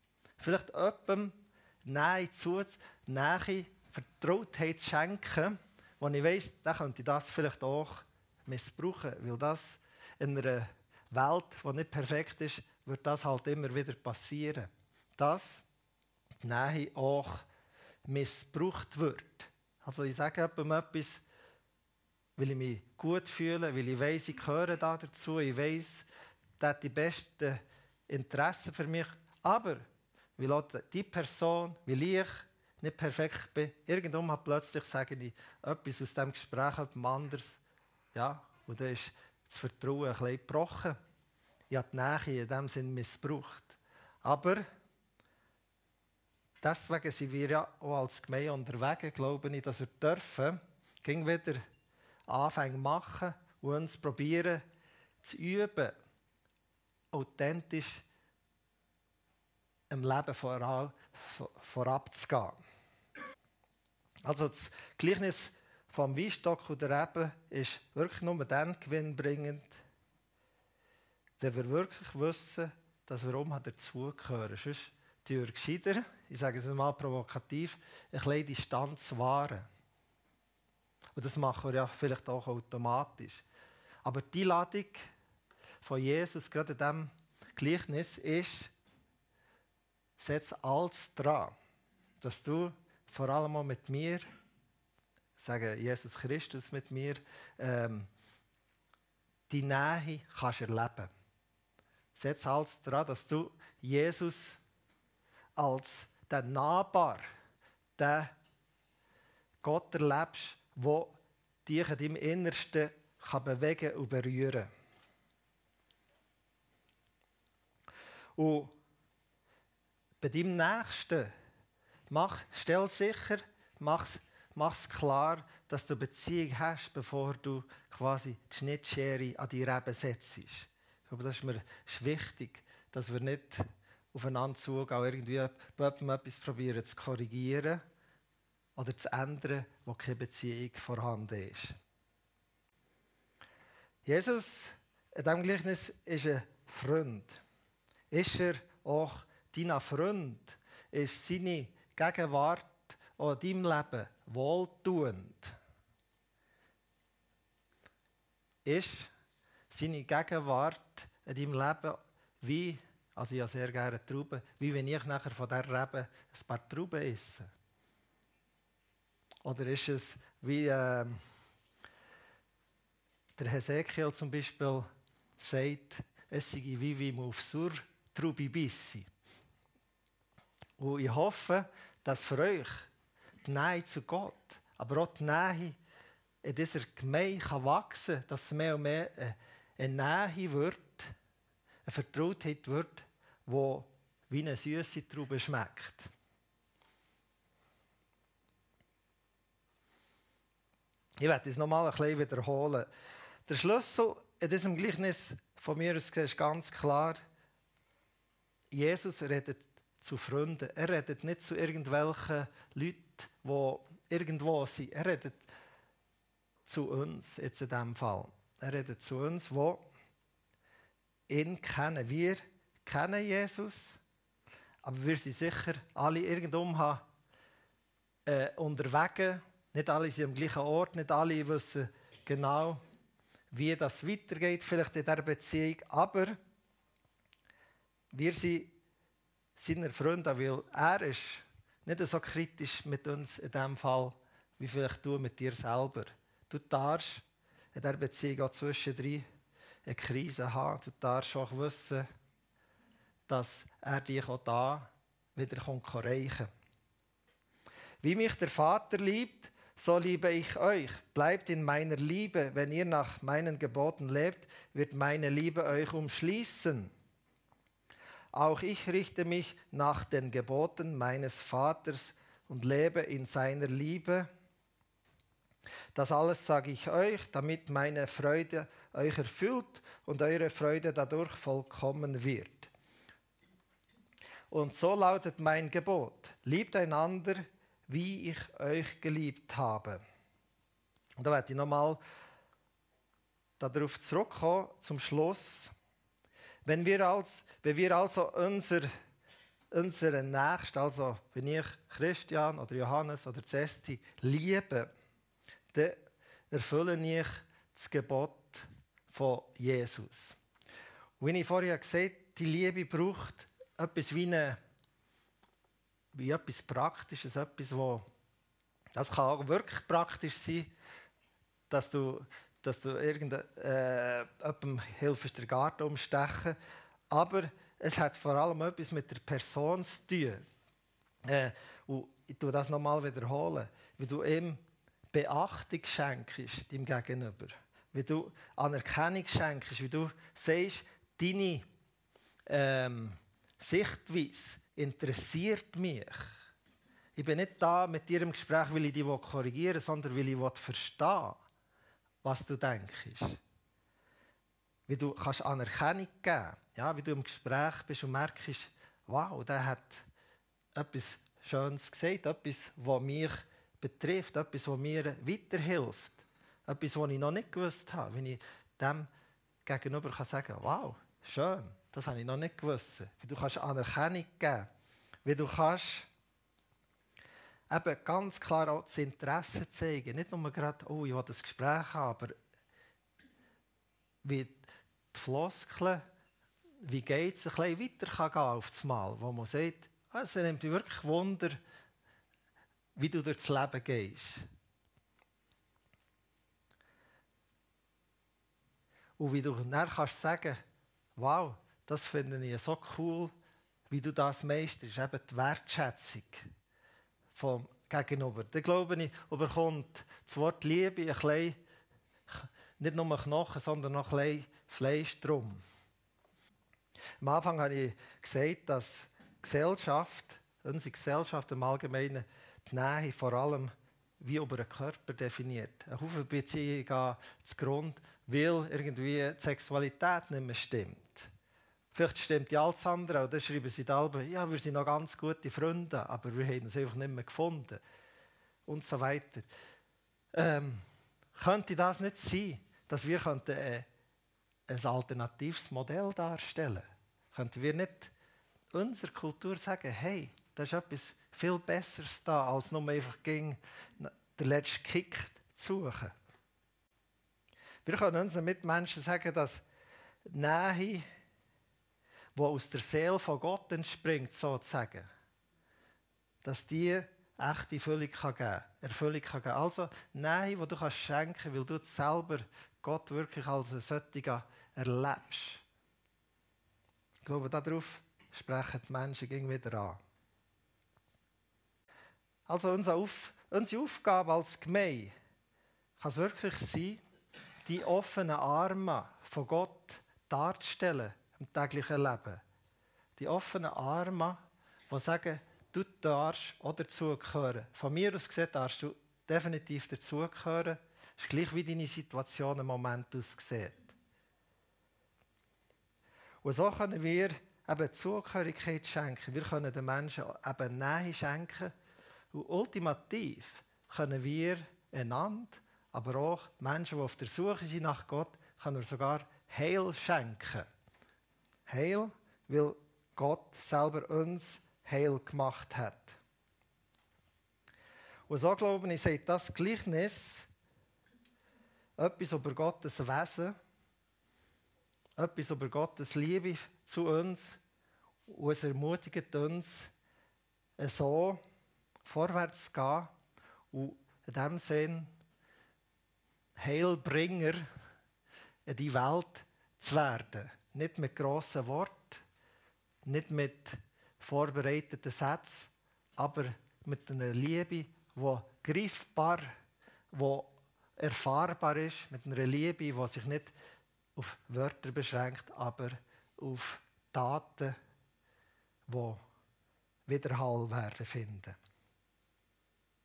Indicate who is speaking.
Speaker 1: vielleicht jemandem Nähe zu, Nähe, Vertrautheit zu schenken, wo ich weiss, der könnte das vielleicht auch missbrauchen, weil das in einer Welt, die nicht perfekt ist, wird das halt immer wieder passieren. Dass die Nähe auch missbraucht wird. Also ich sage jemandem etwas, weil ich mich gut fühle, weil ich weiß, ich gehöre da dazu, ich weiß, der hat die besten Interessen für mich. Aber weil auch die Person, weil ich nicht perfekt bin, irgendwann hat plötzlich sage ich etwas aus dem Gespräch jemand anderes. Ja, und dann ist das Vertrauen ein bisschen gebrochen. Ich habe die Nähe in dem Sinn missbraucht. Aber deswegen sind wir ja auch als Gemeinde unterwegs, glaube ich, dass wir dürfen, ging wieder anfangen machen und uns probieren zu üben, authentisch im Leben vorab, vorab zu gehen. Also das Gleichnis vom Weinstock und der Rebe ist wirklich nur dann gewinnbringend, wenn wir wirklich wissen, dass wir um dazugehören. Sonst tun wir gescheiter, ich sage es mal provokativ, ein bisschen Distanz wahren. Und das machen wir ja vielleicht auch automatisch. Aber die Ladung von Jesus, gerade in diesem Gleichnis, ist, setz alles dran, dass du vor allem auch mit mir, sage Jesus Christus mit mir, ähm, die Nähe kannst erleben. Setz alles dran, dass du Jesus als der Nahbar, der Gott erlebst, wo dich in deinem Innersten kann bewegen und berühren Und bei deinem Nächsten, mach, stell sicher, mach es klar, dass du Beziehung hast, bevor du quasi die Schnittschere an die Reben setzt. Ich glaube, das ist mir wichtig, dass wir nicht aufeinander zugehen, irgendwie bei etwas probieren zu korrigieren oder zu ändern, wo keine Beziehung vorhanden ist. Jesus, in diesem Gleichnis, ist ein Freund. Ist er auch dein Freund? Ist seine Gegenwart in deinem Leben wohltuend? Ist seine Gegenwart in deinem Leben wie, also ich habe sehr gerne Trauben, wie wenn ich nachher von dieser Rebe ein paar Trauben esse? Oder ist es wie äh, der Hesekiel zum Beispiel sagt, es sei wie wie auf Sur Trubi Bissi. Und ich hoffe, dass für euch die Nähe zu Gott, aber auch die Nähe in dieser Gemeinde wachsen kann, dass es mehr und mehr eine Nähe wird, eine Vertrautheit wird, die wie eine süße Traube schmeckt. Ich werde es nochmal ein bisschen wiederholen. Der Schlüssel in diesem Gleichnis von mir aus ist ganz klar, Jesus redet zu Freunden. Er redet nicht zu irgendwelchen Leuten, die irgendwo sind. Er redet zu uns, jetzt in diesem Fall. Er redet zu uns, die ihn kennen. Wir kennen Jesus, aber wir sind sicher alle irgendwo äh, unterwegs nicht alle sind am gleichen Ort, nicht alle wissen genau, wie das weitergeht, vielleicht in dieser Beziehung. Aber wir sind seine Freunde, weil er ist nicht so kritisch mit uns in diesem Fall, wie vielleicht du mit dir selber. Du darfst in dieser Beziehung auch zwischendrin eine Krise haben. Du darfst auch wissen, dass er dich auch da wieder erreichen kann. Wie mich der Vater liebt, so liebe ich euch. Bleibt in meiner Liebe. Wenn ihr nach meinen Geboten lebt, wird meine Liebe euch umschließen. Auch ich richte mich nach den Geboten meines Vaters und lebe in seiner Liebe. Das alles sage ich euch, damit meine Freude euch erfüllt und eure Freude dadurch vollkommen wird. Und so lautet mein Gebot. Liebt einander, wie ich euch geliebt habe. Und da werde ich nochmal darauf zurückkommen, zum Schluss. Wenn wir, als, wenn wir also unser, unseren Nächsten, also wenn ich Christian oder Johannes oder Cesti liebe, dann erfülle ich das Gebot von Jesus. Und wie ich vorher gesagt habe, die Liebe braucht etwas wie eine wie etwas Praktisches, etwas, wo das kann auch wirklich praktisch sein, dass du, dass du irgendjemandem äh, hilfst, den Garten umstechen, aber es hat vor allem etwas mit der Person zu tun. Äh, und ich tue das nochmal wiederholen, wie du ihm Beachtung schenkst dem Gegenüber, wie du Anerkennung schenkst, wie du sagst, deine ähm, Sichtweise interessiert mich. Ich bin nicht da mit dir im Gespräch, weil ich dich korrigieren will, sondern weil ich verstehen was du denkst. Wie du kannst Anerkennung geben ja, wie du im Gespräch bist und merkst, wow, der hat etwas Schönes gesagt, etwas, was mich betrifft, etwas, was mir weiterhilft, etwas, was ich noch nicht gewusst habe. Wenn ich dem gegenüber kann sagen wow, schön, das habe ich noch nicht gewusst. Wie du kannst Anerkennung geben. Wie du kannst eben ganz klar auch das Interesse zeigen. Nicht nur gerade, oh, ich will das Gespräch haben, aber wie die Floskeln, wie geht es, ein bisschen weiter kann gehen auf das Mal, wo man sagt, ah, es nimmt mich wirklich Wunder, wie du durchs Leben gehst. Und wie du dann kannst sagen, wow, das finde ich so cool, wie du das meisterst, eben die Wertschätzung vom Gegenüber. Dann glaube ich, überkommt das Wort Liebe ein bisschen, nicht nur Knochen, sondern noch ein bisschen Fleisch drum. Am Anfang habe ich gesagt, dass Gesellschaft, unsere Gesellschaft im Allgemeinen, die Nähe vor allem wie über den Körper definiert. Eine Haufen Beziehungen gehen zugrunde, weil irgendwie die Sexualität nicht mehr stimmt. Vielleicht stimmt ja alles andere, dann schreiben sie da ja, wir sind noch ganz gute Freunde, aber wir haben uns einfach nicht mehr gefunden. Und so weiter. Ähm, könnte das nicht sein, dass wir könnten, äh, ein alternatives Modell darstellen könnten? Könnten wir nicht unserer Kultur sagen, hey, da ist etwas viel Besseres da, als nur einfach gegen den letzten Kick zu suchen? Wir können unseren Mitmenschen sagen, dass Nähe die aus der Seele von Gott entspringt, sozusagen, dass die echte Erfüllung kann geben Erfüllung kann geben. Also Nähe, die du kannst schenken weil du selber Gott wirklich als ein solcher erlebst. Ich glaube, darauf sprechen die Menschen immer wieder an. Also unsere, Auf unsere Aufgabe als Gemeinde kann es wirklich sein, die offenen Arme von Gott darzustellen im täglichen Leben. Die offenen Arme, die sagen, du darfst auch dazugehören. Von mir aus gesehen darfst du definitiv dazugehören. Es ist gleich, wie deine Situation im Moment aussieht. Und so können wir eben Zugehörigkeit schenken. Wir können den Menschen eben Nähe schenken. Und ultimativ können wir einander, aber auch Menschen, die auf der Suche sind nach Gott, können wir sogar Heil schenken. Heil, weil Gott selber uns heil gemacht hat. Und so glaube ich, sagt das Gleichnis etwas über Gottes Wesen, etwas über Gottes Liebe zu uns und es ermutigt uns, so vorwärts zu gehen und in dem Sinn Heilbringer in die Welt zu werden. Nicht mit grossen Worten, nicht mit vorbereiteten Sätzen, aber mit einer Liebe, die greifbar, die erfahrbar ist, mit einer Liebe, die sich nicht auf Wörter beschränkt, aber auf Taten, die Widerhall werden finden.